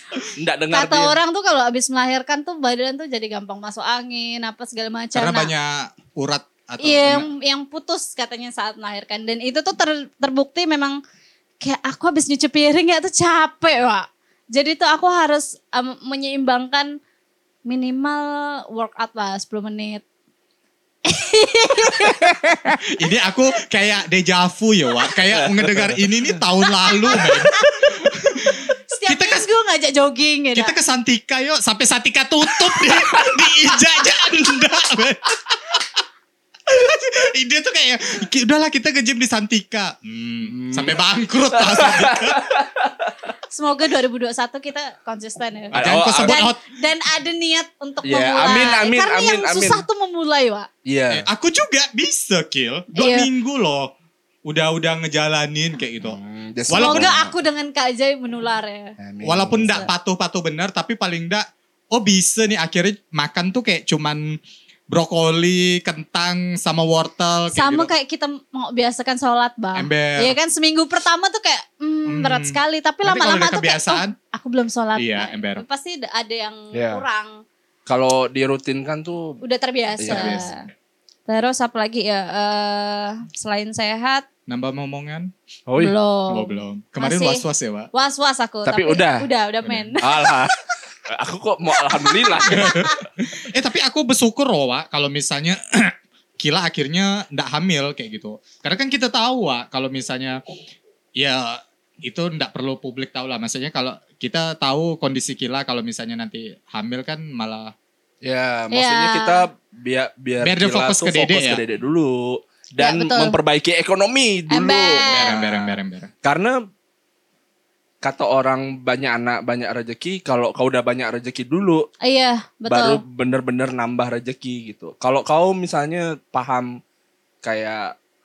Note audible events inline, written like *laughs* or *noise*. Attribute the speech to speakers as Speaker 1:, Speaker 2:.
Speaker 1: Enggak dengar
Speaker 2: Kata
Speaker 1: dia.
Speaker 2: orang tuh kalau habis melahirkan tuh badan tuh jadi gampang masuk angin, apa segala macam.
Speaker 3: Karena
Speaker 2: Nah,
Speaker 3: banyak urat atau
Speaker 2: Iya, yang, yang putus katanya saat melahirkan dan itu tuh ter- terbukti memang kayak aku habis nyuci piring ya tuh capek, Wak. Jadi tuh aku harus em, menyeimbangkan minimal workout lah 10 menit.
Speaker 3: Ini aku kayak dejavu ya, Wak. Kayak ngedengar ini nih tahun lalu, men.
Speaker 2: Setiap
Speaker 3: Kita kan-
Speaker 2: minggu ngajak jogging gitu.
Speaker 3: Kita ke Santika yuk, sampai Santika tutup di diijak-ijak enggak, men. *laughs* Ide tuh kayak "Ki, udahlah kita ke gym di Santika. Hmm, sampai bangkrut lah Santika.
Speaker 2: Semoga 2021 kita konsisten ya.
Speaker 1: Amin.
Speaker 3: Jangan
Speaker 1: Oh,
Speaker 3: kau sebut
Speaker 2: Dan,
Speaker 3: out.
Speaker 2: dan ada niat untuk
Speaker 1: Ya,
Speaker 2: memulai.
Speaker 1: amin, amin,
Speaker 2: Karena
Speaker 1: amin,
Speaker 2: yang susah tuh memulai, Pak.
Speaker 3: Eh,
Speaker 1: Iya.
Speaker 3: Aku juga bisa kill. Dua
Speaker 2: Iya.
Speaker 3: minggu loh. Udah-udah ngejalanin kayak gitu.
Speaker 1: Hmm, that's
Speaker 3: Walaupun-
Speaker 2: Semoga
Speaker 1: all.
Speaker 2: aku dengan Kak Jai menular ya.
Speaker 1: Amin.
Speaker 3: Walaupun enggak patuh-patuh benar tapi paling enggak oh bisa nih akhirnya makan tuh kayak cuman brokoli, kentang sama wortel kayak
Speaker 2: Sama
Speaker 3: gitu.
Speaker 2: kayak kita mau biasakan sholat, Bang.
Speaker 3: ember.
Speaker 2: Iya kan seminggu pertama tuh kayak hmm,
Speaker 3: Hmm.
Speaker 2: berat sekali, tapi
Speaker 3: Nanti kalau
Speaker 2: lama-lama
Speaker 3: udah
Speaker 2: tuh kayak "Oh,
Speaker 3: kebiasaan,
Speaker 2: aku belum sholat.
Speaker 3: Iya,
Speaker 2: Nah,
Speaker 3: ember.
Speaker 2: Pasti ada- ada yang
Speaker 1: Iya.
Speaker 2: kurang.
Speaker 1: kalau dirutinkan tuh
Speaker 2: Udah terbiasa.
Speaker 1: Iya, terbiasa.
Speaker 2: Terus apa lagi ya? eh, selain sehat,
Speaker 3: nambah omongan.
Speaker 1: oh iya.
Speaker 3: Oh,
Speaker 2: belum.
Speaker 3: belum. Kemarin
Speaker 2: Masih.
Speaker 3: was-was ya, Pak.
Speaker 2: Was-was aku.
Speaker 1: Tapi udah.
Speaker 2: Udah, udah men.
Speaker 1: Alah. Aku kok mau
Speaker 3: *laughs*
Speaker 1: alhamdulillah.
Speaker 3: Eh tapi aku bersyukur loh Wak kalau misalnya *clears throat* Kila akhirnya ndak hamil kayak gitu. Karena kan kita tahu Wak kalau misalnya ya itu ndak perlu publik tahu lah. Maksudnya kalau kita tahu kondisi Kila kalau misalnya nanti hamil kan malah
Speaker 1: ya, maksudnya
Speaker 2: Iya.
Speaker 1: kita biar biar,
Speaker 3: Biar dia
Speaker 1: Gila
Speaker 3: fokus
Speaker 1: tuh
Speaker 3: ke Dede
Speaker 1: fokus
Speaker 3: ya?
Speaker 1: ke Dede dulu
Speaker 2: Ya,
Speaker 1: dan
Speaker 2: betul.
Speaker 1: memperbaiki ekonomi dulu.
Speaker 2: Ember.
Speaker 3: ember ember ember.
Speaker 1: Karena kata orang banyak anak banyak rezeki kalau kau udah banyak rezeki dulu
Speaker 2: Iya,
Speaker 1: baru
Speaker 2: betul.
Speaker 1: bener-bener nambah rezeki gitu. Kalau kau misalnya paham kayak